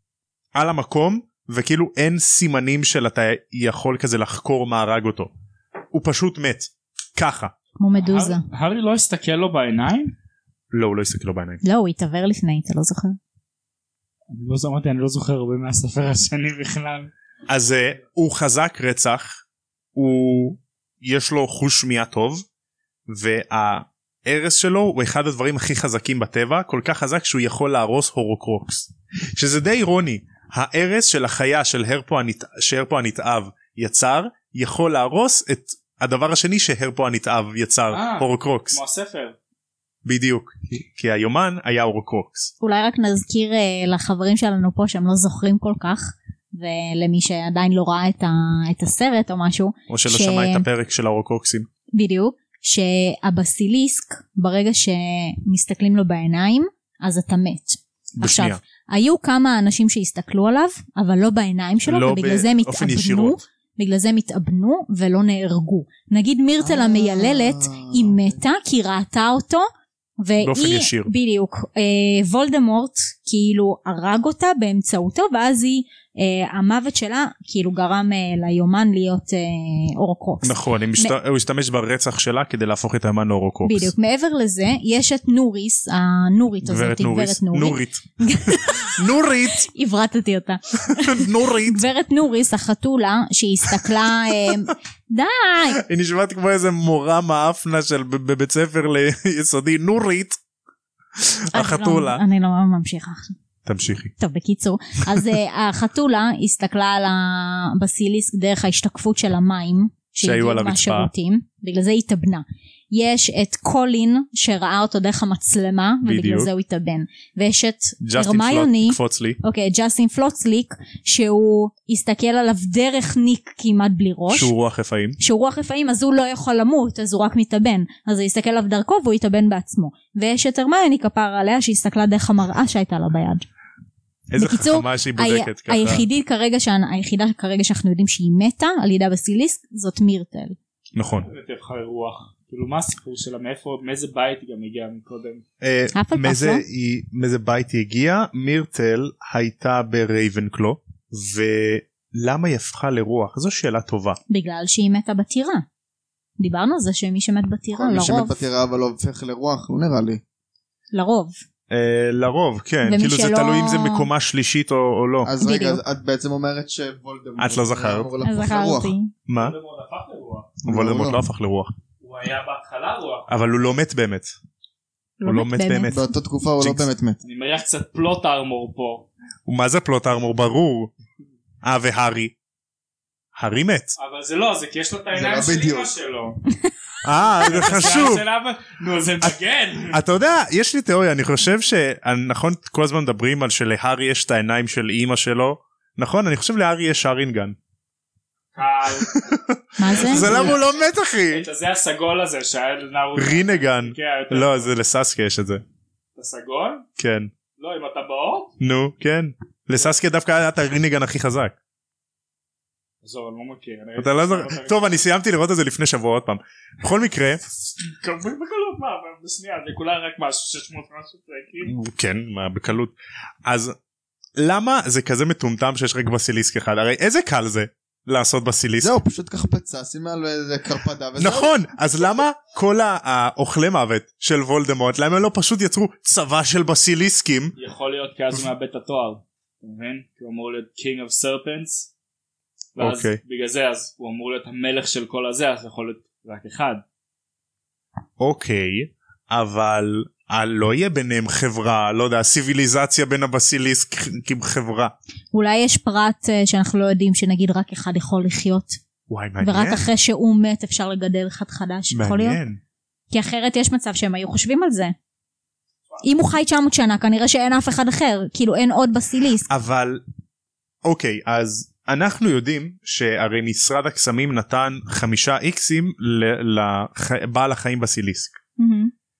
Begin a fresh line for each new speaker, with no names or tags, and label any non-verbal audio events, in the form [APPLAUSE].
על המקום וכאילו אין סימנים של אתה יכול כזה לחקור מה הרג אותו. הוא פשוט מת. ככה.
כמו מדוזה.
אה?
הר- הארי לא הסתכל לו בעיניים?
לא הוא לא הסתכל לו בעיניים.
לא, הוא התעוור לפני, אתה לא זוכר?
אני לא זמרתי, אני לא זוכר הרבה מהספר השני בכלל.
אז אה, הוא חזק רצח. הוא יש לו חוש שמיעה טוב. וההרס שלו הוא אחד הדברים הכי חזקים בטבע כל כך חזק שהוא יכול להרוס הורוקרוקס שזה די אירוני ההרס של החיה של הרפו, הנת... שהרפו הנתעב יצר יכול להרוס את הדבר השני שהרפו הנתעב יצר
אה,
הורוקרוקס
כמו הספר.
בדיוק כי- כי היומן היה הורוקרוקס
אולי רק נזכיר אה, לחברים שלנו פה שהם לא זוכרים כל כך, ולמי שעדיין לא ראה את, ה, את הסרט או משהו,
או שלא
ש-
שמע את הפרק של ההורוקרוקסים
בדיוק, שהבסיליסק, ברגע שמסתכלים לו בעיניים, אז אתה מת. עכשיו,
בשנייה
היו כמה אנשים שהסתכלו עליו, אבל לא בעיניים שלו,
לא
ובגלל זה הם
באופן
התאבנו,
ישירות.
בגלל זה הם התאבנו ולא נהרגו. נגיד מירצל
אה.
המייללת,
אה.
אה, היא מתה כי היא ראתה אותו, והיא,
באופן ישיר.
בדיוק, אה, וולדמורט כאילו הרג אותה באמצעותו, ואז היא, אה, המוות שלה כאילו גרם אה, ליומן להיות אה, אורקרוקס.
נכון הם השת... הוא השתמש ברצח שלה כדי להפוך את היומן להורוקרוקס
בדיוק, מעבר לזה, יש את נוריס, הנורית הזאת,
גברת נוריס
נורית,
נורית
[LAUGHS]
נורית
הברטתי אותה.
נורית [LAUGHS]
גברת נוריס החתולה שהיא הסתכלה
[LAUGHS]
אה, די
היא נשמעת כמו איזה מורה מאפנה של ב- בבית ספר ליסודי נורית
אה,
החתולה
אני לא ממשיכה עכשיו.
תמשיכי
טוב בקיצור אז אה, החתולה הסתכלה על הבסיליסק דרך ההשתקפות של המים
שהיו
שהגיעו
על הרצפה.
מהשירותים, בגלל זה היא התאבנה יש את קולין שראה אותו דרך המצלמה ובגלל
בדיוק.
זה הוא התאבן ויש את
ג'סטין
הרמיוני
פלוט קפוץ לי
אוקיי ג'סטין פלוצליק שהוא הסתכל עליו דרך ניק כמעט בלי ראש
שהוא רוח רפאים
שהוא רוח רפאים אז הוא לא יכול למות אז הוא רק מתאבן אז הוא יסתכל עליו דרכו והוא יתאבן בעצמו ויש את הרמיוני כפר עליה שהסתכלה דרך המראה שהייתה לה ביד.
איזה
בקיצור,
חכמה שהיא בודקת
ה-
ככה
היחידית כרגע, שאנ- היחידה כרגע שאנחנו יודעים שהיא מתה על ידי הבסיליסק זאת מירטל.
נכון
זה טבחי רוח. כאילו מה הסיפור שלה? מאיפה, מאיזה בית היא גם הגיעה מקודם?
אה,
אף על פי
מאיזה
לא.
היא- מאיזה בית היא הגיעה מירטל הייתה ברייבנקלו ולמה היא הפכה לרוח זו שאלה טובה
בגלל שהיא מתה בטירה. דיברנו על זה שמי שמת בטירה
כל מי
לרוב,
שמת בטירה אבל לא הופך לרוח, לא נראה לי.
לרוב.
אה, לרוב כן
ומי
כאילו זה
שלא-
תלוי אם זה מקומה שלישית או או לא
אז רגע,
בדיוק.
אז את בעצם אומרת שוולדמורט
את לא זכרת.
היה אמור
אז
להפוך לרוח.
זכרתי.
מה?
וולדמורט הפך לרוח.
וולדמורט
לא.
לא הפך לרוח
הוא היה בהתחלה רוח.
אבל הוא לא מת באמת הוא לא מת באמת
באותה תקופה הוא לא
ג'ינקס.
באמת מת.
אני מריח קצת פלוט ארמור פה.
הוא מה זה פלוט ארמור ברור. אה והארי. הארי מת.
אבל זה לא, זה כי יש לו את העיניים
לא
של אמא
בדיוק.
שלו.
אה
[LAUGHS]
זה
[LAUGHS]
חשוב.
של אבא- נו זה מגן.
אתה יודע יש לי תיאוריה אני חושב שנכון כל הזמן מדברים על שלהארי יש את העיניים של אימא שלו. נכון אני חושב להארי יש שרינגן.
קל.
מה זה?
זה למה הוא לא מת אחי.
את הזה הסגול הזה שהיה לנערות.
רינגן.
כן, היה יותר-
לא זה לססקי יש את זה.
את הסגול?
כן.
לא, עם הטבעות?
נו כן. לססקי דווקא היה את הרינגן הכי חזק.
עזוב, אני לא מכיר. אני
אתה לא זוכר.
ראיתי-
טוב אני סיימתי לראות את זה לפני שבוע עוד פעם. בכל מקרה
כמובן בקלות מה, אבל בשנייה, זה כולה רק משהו, 600 משהו, זה כאילו.
כן מה בקלות אז למה זה כזה מטומטם שיש רק בסיליסק אחד הרי איזה קל זה לעשות בסיליסק
זהו פשוט ככה פצע שימה על איזה קרפדה וזהו.
נכון אז למה כל ה- האוכלי מוות של וולדמורט למה הם לא פשוט יצרו צבא של בסיליסקים
יכול להיות כי אז הוא מאבד את התואר, אתה מבין? כי הוא אמור להיות King of Serpents. ואז
אוקיי.
בגלל זה אז הוא אמור להיות המלך של כל הזה, אז יכול להיות רק אחד.
אוקיי אבל אה, לא יהיה ביניהם חברה לא יודע סיביליזציה בין הבסיליסקים חברה
אולי יש פרט אה, שאנחנו לא יודעים שנגיד רק אחד יכול לחיות
וואי
ורק
מעניין
אחרי שהוא מת אפשר לגדל אחד חדש יכול להיות
מעניין
כי אחרת יש מצב שהם היו חושבים על זה אם הוא חי 900 שנה כנראה שאין אף אחד אחר כאילו אין עוד בסיליסק
אבל אוקיי אז אנחנו יודעים שהרי משרד הקסמים נתן חמישה איקסים ל- לח- בעל החיים בסיליסק
מהמם.